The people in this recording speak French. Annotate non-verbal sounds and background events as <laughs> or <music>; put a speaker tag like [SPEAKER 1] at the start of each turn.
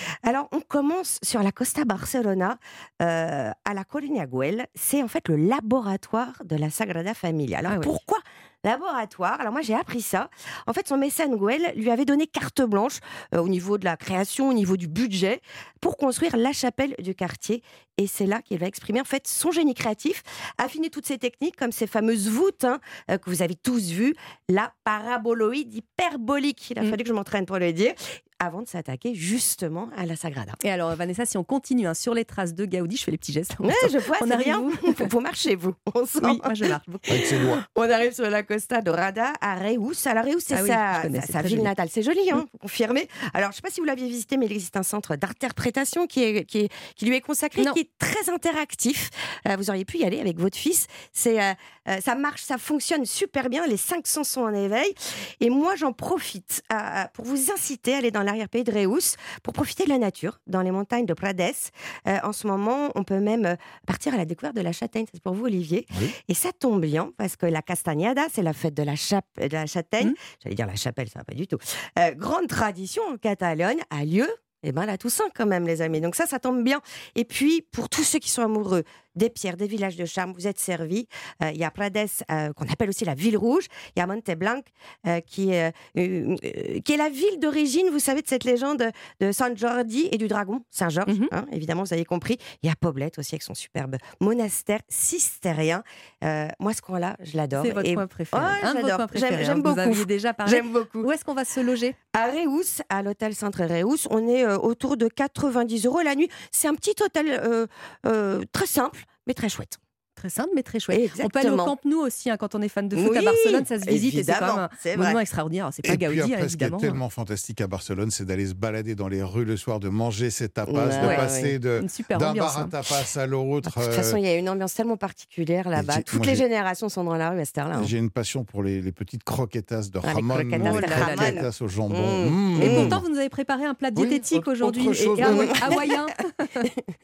[SPEAKER 1] Alors on commence sur la Costa Barcelona euh, à la Colina Güell. C'est en fait le laboratoire de la Sagrada Familia. Alors
[SPEAKER 2] Ah
[SPEAKER 1] pourquoi laboratoire Alors moi j'ai appris ça. En fait son mécène Güell lui avait donné carte blanche euh, au niveau de la création, au niveau du budget pour construire la chapelle du quartier. Et c'est là qu'il va exprimer en fait son génie créatif affiner toutes ces techniques comme ces fameuses voûtes hein, euh, que vous avez tous vues, la paraboloïde hyperbolique. Il a
[SPEAKER 2] Mm.
[SPEAKER 1] fallu que je m'entraîne pour le dire avant de s'attaquer justement à la Sagrada.
[SPEAKER 2] Et alors, Vanessa, si on continue hein, sur les traces de Gaudi, je fais les petits gestes.
[SPEAKER 1] Ouais, je vois,
[SPEAKER 2] On
[SPEAKER 1] c'est
[SPEAKER 2] arrive
[SPEAKER 1] Vous, vous marchez, vous. On sent.
[SPEAKER 2] Oui, moi je marche.
[SPEAKER 1] On arrive sur la Costa Dorada à Reus. Alors Reus, c'est
[SPEAKER 2] Ah oui,
[SPEAKER 1] sa,
[SPEAKER 2] connais,
[SPEAKER 1] ville
[SPEAKER 2] joli.
[SPEAKER 1] natale. C'est joli, hein, vous confirmez. Alors, je ne sais pas si vous l'aviez visité, mais il existe un centre d'interprétation qui, est, qui, est- qui lui est consacré,
[SPEAKER 2] Non.
[SPEAKER 1] qui est très interactif. Euh, vous auriez pu y aller avec votre fils. C'est, euh, euh, ça marche, ça fonctionne super bien. Les cinq sens sont en éveil. Et moi, j'en profite pour vous inciter à aller dans l'arrière-pays de Reus pour profiter de la nature dans les montagnes de Prades. Euh, en ce moment, on peut même euh, partir à la découverte de la châtaigne. C'est pour vous, Olivier.
[SPEAKER 3] Oui.
[SPEAKER 1] Et ça tombe bien parce que la Castagnada, c'est la fête de la, chape, de la châtaigne.
[SPEAKER 2] Mhm.
[SPEAKER 1] J'allais dire la chapelle, ça va pas du tout. Euh, grande tradition en Catalogne, a lieu. Eh ben, la Toussaint, quand même, les amis. Donc, ça, ça tombe bien. Et puis, pour tous ceux qui sont amoureux des pierres, des villages de charme, vous êtes servis. Euh, Il y a Prades, euh, qu'on appelle aussi la ville rouge. Il y a Monteblanc, euh, qui, est, euh, qui est la ville d'origine, vous savez, de cette légende de San Jordi et du dragon, Saint-Georges.
[SPEAKER 2] Mhm.
[SPEAKER 1] hein, évidemment, vous avez compris. Il y a Poblette aussi, avec son superbe monastère cistérien. Euh, moi, ce coin-là, je l'adore.
[SPEAKER 2] C'est votre
[SPEAKER 1] Et
[SPEAKER 2] coin préféré. Un
[SPEAKER 1] j'adore. J'aime-
[SPEAKER 2] hein. Vous
[SPEAKER 1] beaucoup.
[SPEAKER 2] aviez déjà parlé.
[SPEAKER 1] J'aime beaucoup.
[SPEAKER 2] Où est-ce qu'on va se loger?
[SPEAKER 1] À Reus, à l'hôtel Centre Reus, on est autour de 90 euros la nuit. C'est un petit hôtel euh, euh, très simple, mais très chouette.
[SPEAKER 2] Très simple, mais très chouette. On peut aller au. Camp Nou aussi hein, quand on est fan de foot à
[SPEAKER 1] Oui,
[SPEAKER 2] Barcelone. Ça se visite et c'est quand même
[SPEAKER 1] c'est
[SPEAKER 2] un monument extraordinaire. C'est pas
[SPEAKER 3] Et
[SPEAKER 2] Gaudi,
[SPEAKER 3] puis
[SPEAKER 2] hein,
[SPEAKER 3] ce qui est
[SPEAKER 2] évidemment.
[SPEAKER 3] tellement fantastique à Barcelone, c'est d'aller se balader dans les rues le soir, de manger ses tapas,
[SPEAKER 1] Ouais,
[SPEAKER 3] de
[SPEAKER 1] ouais,
[SPEAKER 3] passer d'un bar à
[SPEAKER 2] hein.
[SPEAKER 3] tapas à l'autre.
[SPEAKER 1] De toute façon, il y a une ambiance tellement particulière là-bas. Toutes les générations sont dans la rue à cette heure-là. hein.
[SPEAKER 3] J'ai une passion pour les, les petites croquetas de
[SPEAKER 1] Ah,
[SPEAKER 3] Ramon, les croquetas au jambon.
[SPEAKER 1] Mmh.
[SPEAKER 3] Mmh.
[SPEAKER 2] Et pourtant, vous nous avez préparé un plat diététique aujourd'hui hawaïen. <laughs>